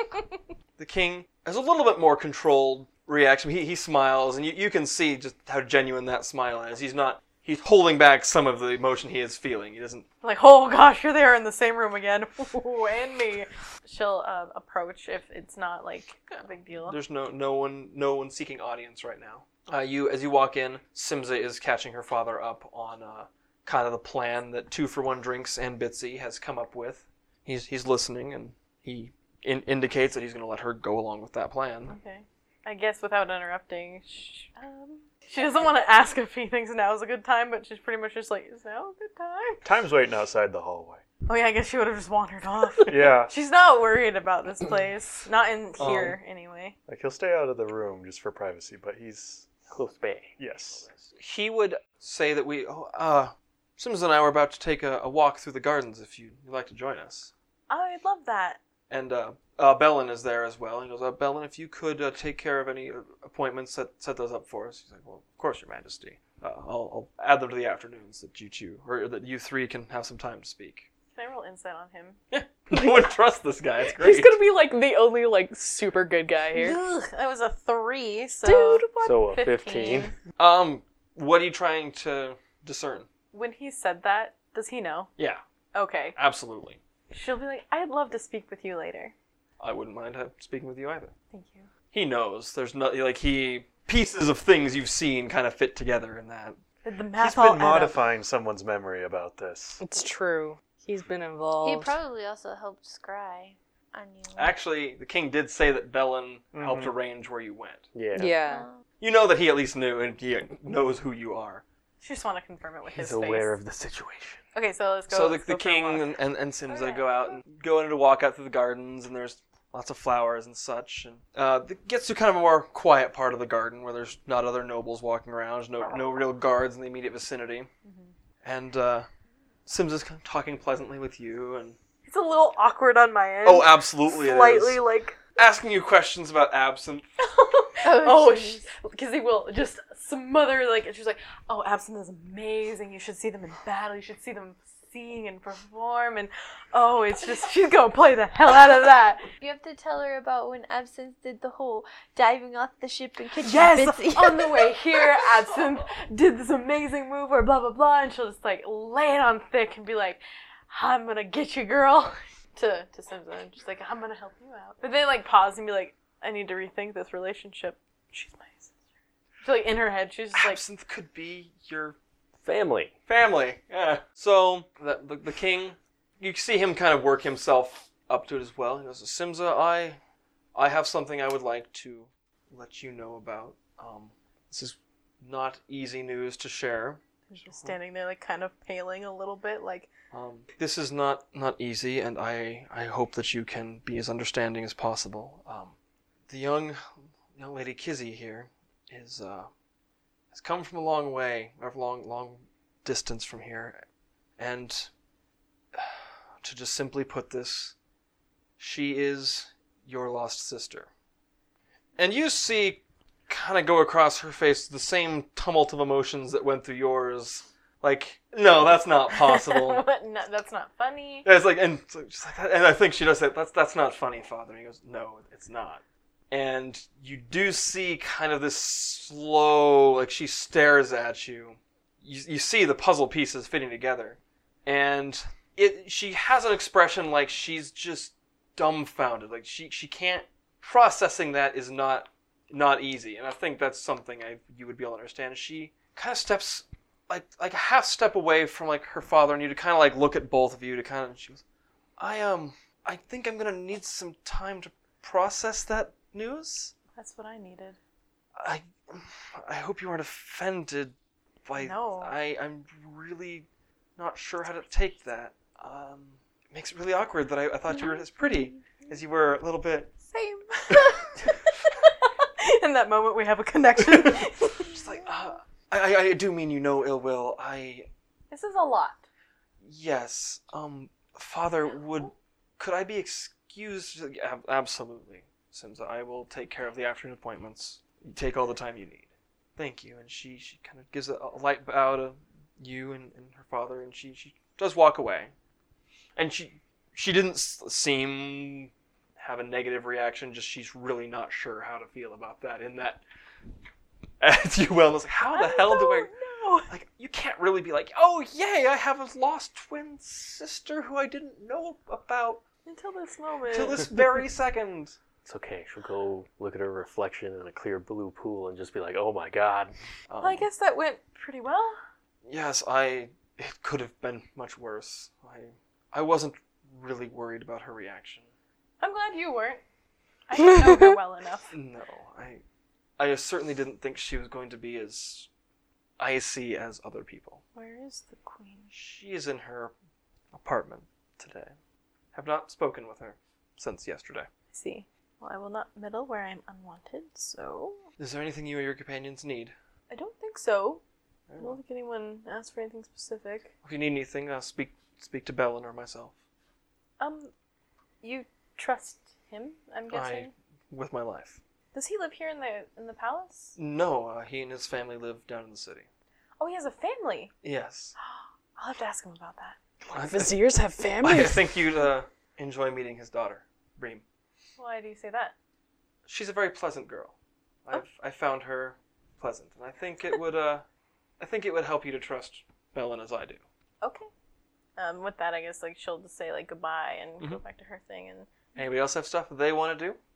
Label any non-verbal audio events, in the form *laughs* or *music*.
the king has a little bit more controlled reaction. He he smiles, and you you can see just how genuine that smile is. He's not he's holding back some of the emotion he is feeling. He doesn't. Like, oh gosh, you're there in the same room again. *laughs* Ooh, and me. She'll uh, approach if it's not like a big deal. There's no no one no one seeking audience right now. Uh, you as you walk in, Simza is catching her father up on uh, kind of the plan that two for one drinks and Bitsy has come up with. He's he's listening and he in- indicates that he's going to let her go along with that plan. Okay. I guess without interrupting, sh um, she doesn't want to ask if he thinks now is a good time, but she's pretty much just like, is now a good time? Time's waiting outside the hallway. *laughs* Oh yeah, I guess she would have just wandered off. Yeah. *laughs* she's not worried about this place. Not in here, anyway. Like he'll stay out of the room just for privacy, but he's Close bay. yes. He would say that we oh, uh Simza and I were about to take a, a walk through the gardens if you, you'd like to join us. I'd Oh, love that. And uh, uh, Bellin is there as well. He goes, uh, Bellin, if you could uh, take care of any uh, appointments, set, set those up for us. He's like, well, of course, Your Majesty. Uh, I'll, I'll add them to the afternoons that you choose, or that you three can have some time to speak. *laughs* Can I roll insight on him? no one trusts this guy. It's *laughs* great. He's gonna be like the only like super good guy here. Ugh, that was a three, so So a 15. Um, what are you trying to discern? When he said that, does he know? Yeah, Okay. absolutely. She'll be like, I'd love to speak with you later. I wouldn't mind uh, speaking with you either. Thank you. He knows. There's no like he pieces of things you've seen kind of fit together in that. Did the He's math all been add up? modifying someone's memory about this. It's true. He's been He involved. probably also helped Scry. on you. Actually, the king did say that Bellin helped arrange where you went. Yeah. Yeah. Um, You know that he at least knew, and he knows who you are. She just want to confirm it with his He's aware face. of the situation. Okay, so let's go. so the, let's the go for a king walk. and, and, and Simza go out and go into a walk out through the gardens, and there's lots of flowers and such. And uh, it gets to kind of a more quiet part of the garden where there's not other nobles walking around, there's no, no real guards in the immediate vicinity. Mm-hmm. And uh, Simza's kind of talking pleasantly with you, and It's a little awkward on my end. oh, absolutely, it Slightly *laughs* is. like. asking you questions about absinthe. Oh, because he will just smother like and she's like, "Oh, absinthe is amazing. You should see them in battle. You should see them sing and perform." And oh, it's just she's gonna play the hell out of that. You have to tell her about when Absinthe did the whole diving off the ship and catching Yes, *laughs* Bitsy. on the way here, Absinthe did this amazing move or blah blah blah, and she'll just like lay it on thick and be like, "I'm gonna get you, girl." *laughs* To to Simza, and she's like, "I'm gonna help you out," but then like pause and be like, "I need to rethink this relationship. She's my sister." So like in her head, she's just like, absinthe could be your Family. family. Yeah. So the, the, the king, you see him kind of work himself up to it as well. He goes, Simza, I, I have something I would like to let you know about. Um, this is not easy news to share. she's standing there like kind of paling a little bit, like, *laughs* Um, this is not not easy, and I I hope that you can be as understanding as possible. Um, the young young lady Kizzy here is uh, has come from a long way, or a long long distance from here, and *sighs* to just simply put this, she is your lost sister. And you see, kind of go across her face the same tumult of emotions that went through yours. Like, no, that's not possible. "What? No, that's not funny." Yeah, it's like, and so she's like, and I think she does say, "That's that's not funny, Father." And he goes, "No, it's not." And you do see kind of this slow, like she stares at you. You, you see the puzzle pieces fitting together, and it. She has an expression like she's just dumbfounded, like she she can't processing that is not not easy. And I think that's something I you would be able to understand. She kind of steps like like a half step away from like her father and you to kind of like look at both of you to kind of she goes, I um I think I'm gonna need some time to process that news. That's what I needed. I I hope you aren't offended by No. I I'm really not sure how to take that. Um, it makes it really awkward that I, I thought you were as pretty as you were a little bit. Same. *laughs* in that moment, we have a *laughs* connection. Just like uh, I I I do mean you no ill will. I this is a lot. Yes. Um, Father, would could I be excused? Ab- absolutely, Simza. I will take care of the afternoon appointments. You take all the time you need. Thank you. And she she kind of gives a, a light bow to you and, and her father, and she she does walk away. And she she didn't s- seem have a negative reaction. Just she's really not sure how to feel about that. In that, *laughs* as you well know, it's like, how the hell do I? No. like you can't really be like oh yay i have a lost twin sister who i didn't know about Until this moment. till this very second It's okay. She'll go look at her reflection in a clear blue pool and just be like, "Oh my god." Um, Well, I guess that went pretty well. yes i it could have been much worse i i wasn't really worried about her reaction I'm glad you weren't. I didn't know her well enough. no i i certainly didn't think she was going to be as icy as other people Where is the queen? she is in her apartment today have not spoken with her since yesterday I see. Well, I will not meddle where I'm unwanted, so. is there anything you or your companions need I don't think so. I don't think anyone asked for anything specific. If you need anything, uh, speak speak to Bellin or myself. Um, you trust him, I'm guessing? I with my life. Does he live here in the in the palace? No, uh, he and his family live down in the city. Oh, he has a family. Yes, I'll have to ask him about that. I, Viziers *laughs* have I families. think you'd uh, enjoy meeting his daughter, Reem. Why do you say that? She's a very pleasant girl. I've I found her pleasant, and I think it would uh, I think it would help you to trust Bellin as I do. Okay. Um, with that, I guess like she'll just say like goodbye and go back to her thing, and Anybody else have stuff that they want to do?